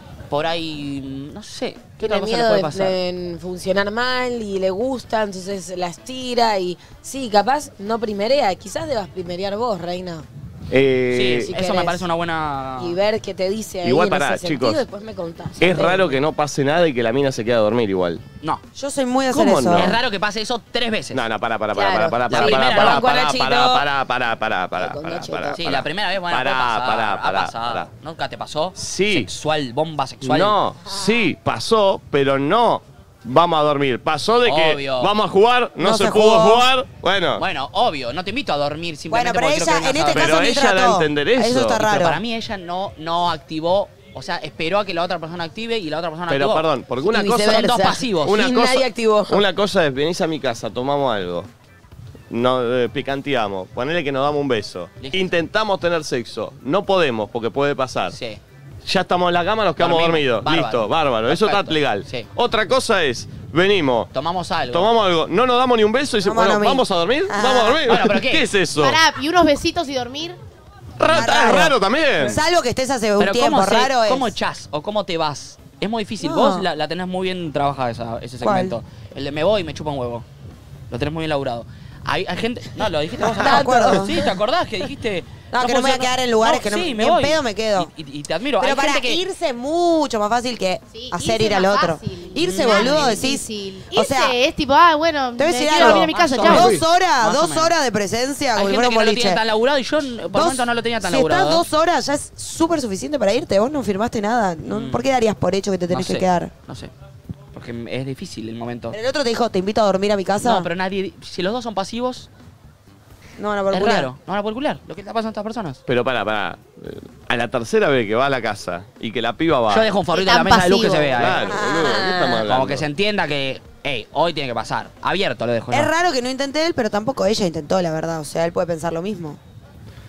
Por ahí, mm, no sé, ¿qué otra Tiene cosa le miedo puede de, pasar? de funcionar mal y le gusta, entonces las tira y. Sí, capaz no primerea, quizás debas primerear vos, Reina. Eh, sí, sí, si eso me querés. parece una buena... Y ver qué te dice ahí Igual en pará, ese chicos. sentido, después me contás. Es raro que no pase nada y que la mina se quede a dormir igual. No, Yo soy muy de hacer ¿Cómo eso. no? es raro que pase eso tres veces. No, no, para, para, Claro. para, para, para, La primera, para, para, banco a para, Nachito. para, para, para, para, para, Banco a para, Nachito. para, Sí, para. la primera vez, bueno, Ah, Pará, puede pasar, pará, ha pará, pasado. pará. ¿Nunca te pasó? Sí. Sexual, bomba sexual. No, sí, pasó, pero no. Vamos a dormir. Pasó de que Obvio. vamos a jugar, no, No se, se pudo jugó. jugar. Bueno, Bueno, obvio, no te invito a dormir Bueno, simplemente pero porque quiero ella, que en vengas a este dormir. caso, Pero ni ella da a trató. entender eso. Eso está Pero Pero raro. para mí ella no, no activó, o sea, esperó a que la otra persona active y la otra persona pero activó. perdón, porque una Y cosa. Son dos viceversa. pasivos. Una Y cosa, nadie activó. Una cosa es venís a mi casa, tomamos algo. No, eh, picanteamos, ponele que nos damos un beso. Listo. Intentamos tener sexo, no podemos porque puede pasar. Sí. Ya estamos en la cama, nos quedamos Dormimos. dormidos. Bárbaro. Listo, bárbaro. Eso está Perfecto. legal. Sí. Otra cosa es, venimos. Tomamos algo. Tomamos algo. No nos damos ni un beso y se Vamos a bueno, dormir. vamos a dormir. Ah. Vamos a dormir. Bueno, pero ¿qué? es eso? Pará, y unos besitos y dormir. Raro, raro también. Salvo que estés hace un Pero tiempo, ¿cómo se- raro eh, es. ¿Cómo echás o cómo te vas? Es muy difícil. No. Vos la, la tenés muy bien trabajada esa- ese ¿Cuál? segmento. El de me voy y me chupa un huevo. Lo tenés muy bien laburado. Hay, hay gente. No, lo dijiste vos No, acá. me acuerdo. Sí, ¿te acordás que dijiste. No, que no me voy a funciona- quedar en lugares que no- sí, me ni en voy. pedo me quedo. Y, y- y te admiro. Pero hay para gente que. irse es mucho más fácil que hacer irse ir al más otro. fácil. Irse, Mm. boludo, Ah, es decís. difícil. O sea, Irse es tipo, ah, bueno, te voy a me decir quiero algo. venir a mi casa, Más chao. o menos. Dos horas, dos horas de presencia, Hay volver a gente que un no lo boliche. tiene tan laburado y yo eh, por Dos- momento no lo tenía tan si laburado. estás dos horas ya es súper suficiente para irte. Vos no firmaste nada. No, ¿Por qué darías por hecho que te tenés Mm. no sé, que quedar? No sé. Porque es difícil el momento. Pero el otro te dijo, te invito a dormir a mi casa. No, pero nadie. Si los dos son pasivos, No van a es poder culiar. raro. No van a poder culiar, Lo que está pasando a estas personas. Pero para, para. A la tercera vez que va a la casa y que la piba va. Yo dejo un forrito en la mesa de luz que se vea. Claro, boludo, ¿de qué Ah. estamos eh. hablando? Como que se entienda que, hey, hoy tiene que pasar. Abierto lo dejo. yo. Es raro que no intente él, pero tampoco ella intentó, la verdad. O sea, él puede pensar lo mismo.